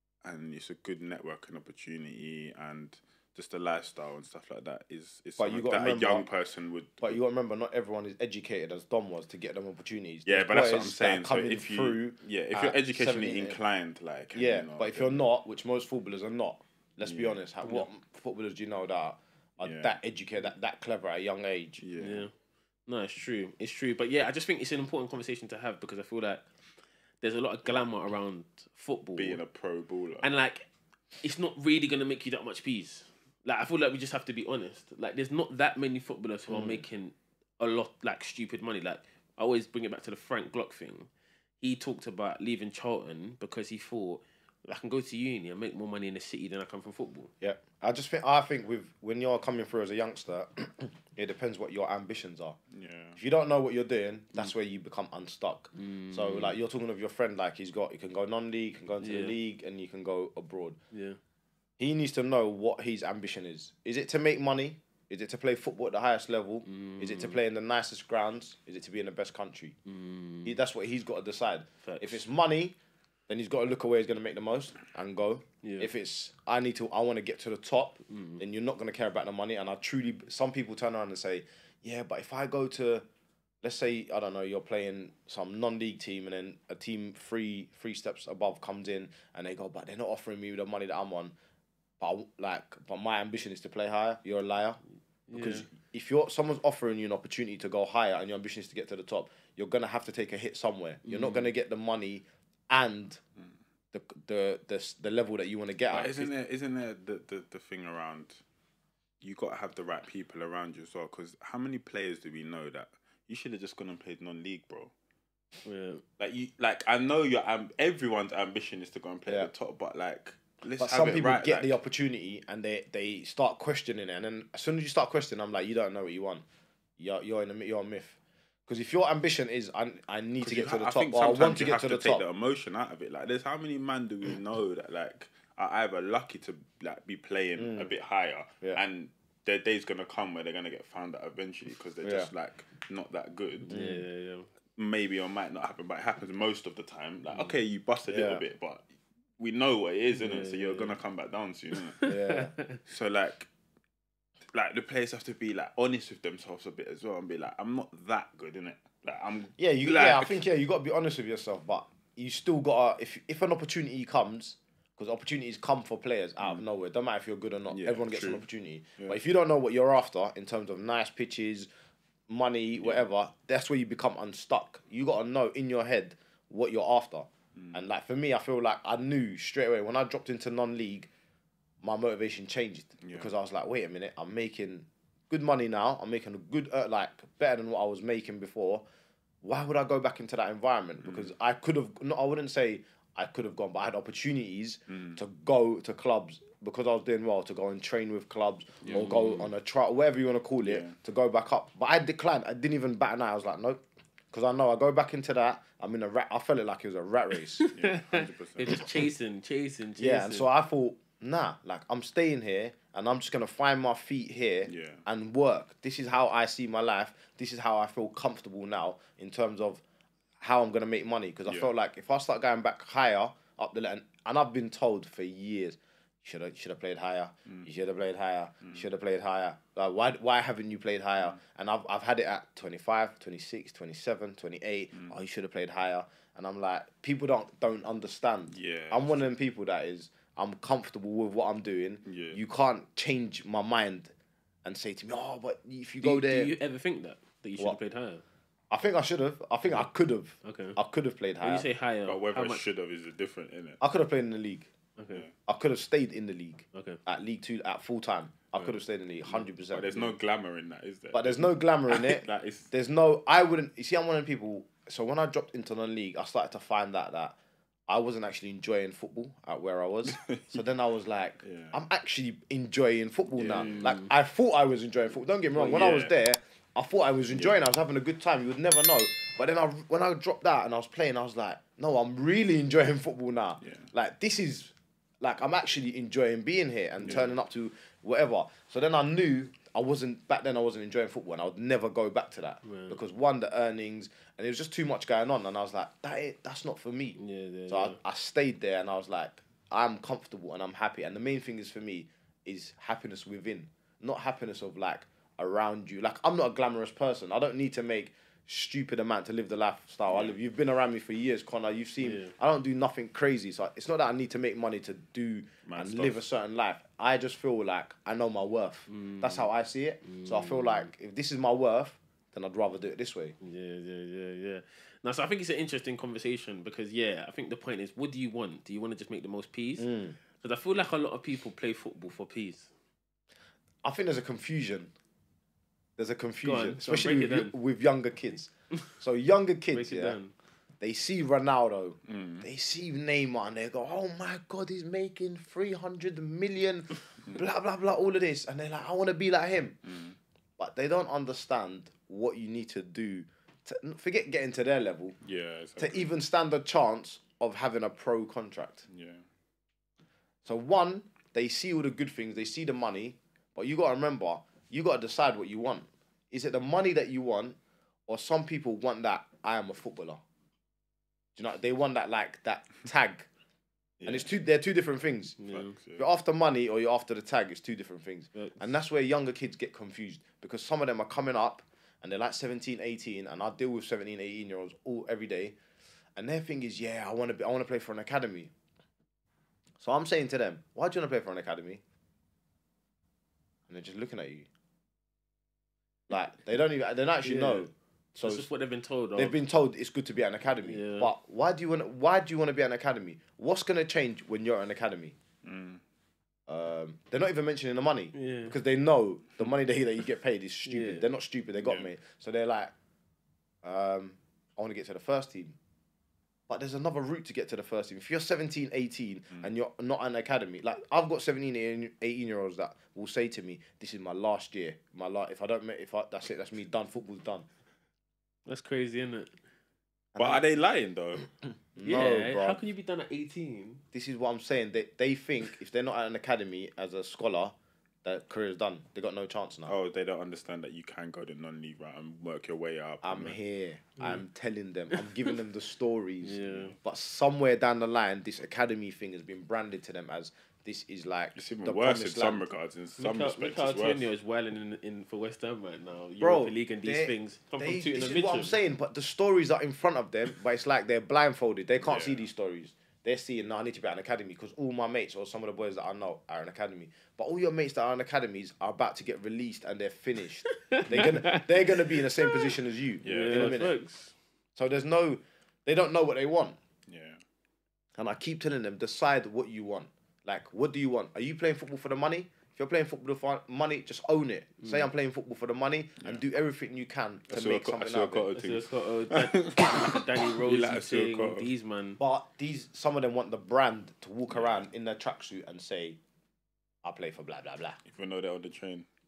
and it's a good networking opportunity and. Just the lifestyle and stuff like that is is But you something gotta that a young person would. But you got to remember, not everyone is educated as Dom was to get them opportunities. Yeah, There's but that's what I'm saying. So coming if you, through yeah, if you're educationally inclined, like Yeah, you know, but if then- you're not, which most footballers are not, let's be honest. How, what footballers do you know that are Yeah. that educated, that, that clever at a young age? yeah, Yeah. No, it's true. It's true. But yeah, I just think it's an important conversation to have because I feel that there's a lot of glamour around football. being a pro baller, and like it's not really gonna make you that much peace. Like I feel like we just have to be honest. Like there's not that many footballers who are mm. making a lot like stupid money. Like I always bring it back to the Frank Glock thing. He talked about leaving Charlton because he thought I can go to uni and make more money in the city than I can from football. Yeah, I just think I think with when you're coming through as a youngster, it depends what your ambitions are. yeah, If you don't know what you're doing, that's mm. where you become unstuck. Mm. So like you're talking of your friend, like he's got, he can go non-league, can go into Yeah. the league, and you can go abroad. Yeah. He needs to know what his ambition is. Is it to make money? Is it to play football at the highest level? Is it to mm. play in the nicest grounds? Is it to be in the best country? He, that's what he's got to decide. Facts. If it's money, then he's got to look at where he's going to make the most and go. Yeah. If it's I need to, I want to get to the top, mm-hmm. then you're not going to care about the money. And I truly, some people turn around and say, yeah, but if I go to, let's say I don't know, you're playing some non-league team, and then a team three three steps above comes in, and they go, but they're not offering me the money that I'm on. But I, like, but my ambition is to play higher. You're a liar. Because Yeah. if you're someone's offering you an opportunity to go higher and your ambition is to get to the top, you're gonna have to take a hit somewhere. You're not mm-hmm. gonna get the money and hmm. the the the, the level that you want to get But at. isn't there isn't there the, the, the thing around you got to have the right people around you as well? Because how many players do we know that you should have just gone and played non-league, bro? Yeah. Like you, like I know your am- everyone's ambition is to go and play Yeah. at the top, but like let's But some people right. get like, the opportunity and they they start questioning it, and then as soon as you start questioning, I'm like, you don't know what you want. You're you're in a you're a myth. Because if your ambition is I, I need to get to the top, think or I want to get have to to the take top. the emotion out of it. Like, there's how many man do we know that like are either lucky to like be playing a bit higher, Mm. Yeah. and their day's gonna come where they're gonna get found out eventually because they're just like not that good. Yeah, yeah, yeah. Maybe or might not happen, but it happens most of the time. Like, okay, you bust a Yeah. little bit, but we know what it is, isn't it? Yeah, So you're yeah, gonna come back down soon. Yeah, so like. Like the players have to be like honest with themselves a bit as well and be like, I'm not that good in it. Like I'm yeah, you like, yeah. I think yeah, you got to be honest with yourself, but you still got to if if an opportunity comes. Because opportunities come for players out of nowhere. Don't matter if you're good or not. Mm. Yeah, Everyone gets an true. opportunity. But if you don't know what you're after in terms of nice pitches, money, whatever, that's where you become unstuck. You gotta know in your head what you're after. And like for me, I feel like I knew straight away when I dropped into non-league, my motivation changed because I was like, wait a minute, I'm making good money now. I'm making a good, uh, like better than what I was making before. Why would I go back into that environment? Mm. Because I could have, no, I wouldn't say I could have gone, but I had opportunities mm. to go to clubs because I was doing well to go and train with clubs or go mm. on a trial, whatever you want to call it, Yeah. to go back up. But I declined. I didn't even bat an eye. I was like, nope. Because I know I go back into that, I'm in a rat. I felt it like it was a rat race. Yeah, hundred They're percent. just chasing, chasing, chasing. Yeah, and so I thought, nah, like I'm staying here and I'm just gonna find my feet here Yeah. and work. This is how I see my life. This is how I feel comfortable now in terms of how I'm gonna make money. Because I Yeah. felt like if I start going back higher up the and, and I've been told for years, should have should have played higher. Mm. You should have played higher. You should have played higher. Like, why why haven't you played higher? Mm. And I've I've had it at 25, 26, 27, 28. Mm. Oh, you should have played higher. And I'm like, people don't don't understand. Yeah, I'm one of them people that is I'm comfortable with what I'm doing. Yeah. You can't change my mind and say to me, oh, but if you do, go you, there, do you ever think that that you should What? have played higher? I think I should have. I think I could have. Okay. I could have played When higher. you say higher, But whether how it much? should have is a different, it? I could have played in the league. Okay. I could have stayed in the league Okay. at League Two at full time. I could have stayed in the league, hundred But percent. there's no glamour in that, is there? But there's no glamour in it. That is- There's no. I wouldn't. You see, I'm one of the people. So when I dropped into non-league, I started to find that that I wasn't actually enjoying football at where I was. so then I was like, Yeah. I'm actually enjoying football now. Like I thought I was enjoying football. Don't get me wrong. When I was there, I thought I was enjoying. I was having a good time. You would never know. But then I, when I dropped out and I was playing, I was like, no, I'm really enjoying football now. Yeah. Like this is like I'm actually enjoying being here and turning up to whatever. So then I knew I wasn't back then. I wasn't enjoying football, and I would never go back to that because one, the earnings, and it was just too much going on, and I was like, that ain't, that's not for me. Yeah, yeah, so yeah. I, I stayed there, and I was like, I'm comfortable and I'm happy, and the main thing is for me is happiness within, not happiness of like around you. Like I'm not a glamorous person. I don't need to make stupid amount to live the lifestyle I live. You've been around me for years, Connor. You've seen Yeah. I don't do nothing crazy. So it's not that I need to make money to do Mad and stuff. live a certain life. I just feel like I know my worth. That's how I see it. So I feel like if this is my worth, then I'd rather do it this way. Yeah, yeah, yeah, yeah. Now, so I think it's an interesting conversation because, yeah, I think the point is, what do you want? Do you want to just make the most peas? Mm. Because I feel like a lot of people play football for peas. I think there's a confusion. There's a confusion, on, especially break with, it y- down. with younger kids. so younger kids, yeah, down. they see Ronaldo, Mm. they see Neymar, and they go, "Oh my God, he's making three hundred million, blah blah blah, all of this," and they're like, "I want to be like him," Mm. but they don't understand what you need to do. To, forget getting to their level Yeah, to even stand a chance of having a pro contract. yeah. So one, they see all the good things, they see the money, but you gotta remember, you gotta decide what you want. Is it the money that you want, or some people want that I am a footballer? Do you know they want that like that tag, and it's two. They're two different things. Yeah. Yeah. You're after money or you're after the tag. It's two different things, Facts. and that's where younger kids get confused because some of them are coming up and they're like 17, 18, and I deal with 17, 18 year olds all every day, and their thing is, yeah, I want to be, I want to play for an academy. So I'm saying to them, why do you want to play for an academy? And they're just looking at you. Like they don't even they don't actually Yeah. know. So That's just what they've been told. they've of. been told it's good to be at an academy. Yeah. But why do you want why do you want to be at an academy? What's gonna change when you're at an academy? Mm. Um, they're not even mentioning the money Yeah. because they know the money that you, that you get paid is stupid. Yeah. They're not stupid. They got me. So they're like, um, I want to get to the first team. But there's another route to get to the first team. If you're 17, 18 Mm. and you're not an academy, like I've got 17, 18 18 year olds that will say to me, "This is my last year. My life. If I don't, ma- if I, that's it. That's me done. Football's done." That's crazy, isn't it? But are they lying though? Yeah. bro. How can you be done at 18? This is what I'm saying. They they think if they're not at an academy as a scholar, their career's done. They got no chance now. Oh, they don't understand that you can go the non-league route and work your way up. I'm and- here. Mm. I'm telling them. I'm giving them the stories. Yeah. But somewhere down the line, this academy thing has been branded to them as this is like It's even the worse in promised some land. regards. In some Look respects, look how it's worse. Antonio is wilding in, in for West Ham right now. Bro, Europa League and these things. Come They, from Tooting this and is what I'm saying. But the stories are in front of them, but it's like they're blindfolded. They can't see these stories. They're seeing, no, I need to be at an academy because all my mates or some of the boys that I know are in academy. But all your mates that are in academies are about to get released and they're finished. they're gonna they're gonna be in the same position as you Yeah. in a minute. facts. So there's no, they don't know what they want. Yeah. And I keep telling them, decide what you want. Like, what do you want? Are you playing football for the money? If you're playing football for money, just own it. Say mm. I'm playing football for the money and do everything you can to I saw make a co- I something saw out of it. Cotto That's thing. just got a, like a Danny Rose like a thing. These man. But these, some of them want the brand to walk around in their tracksuit and say, I play for blah, blah, blah. Even though they're on the train.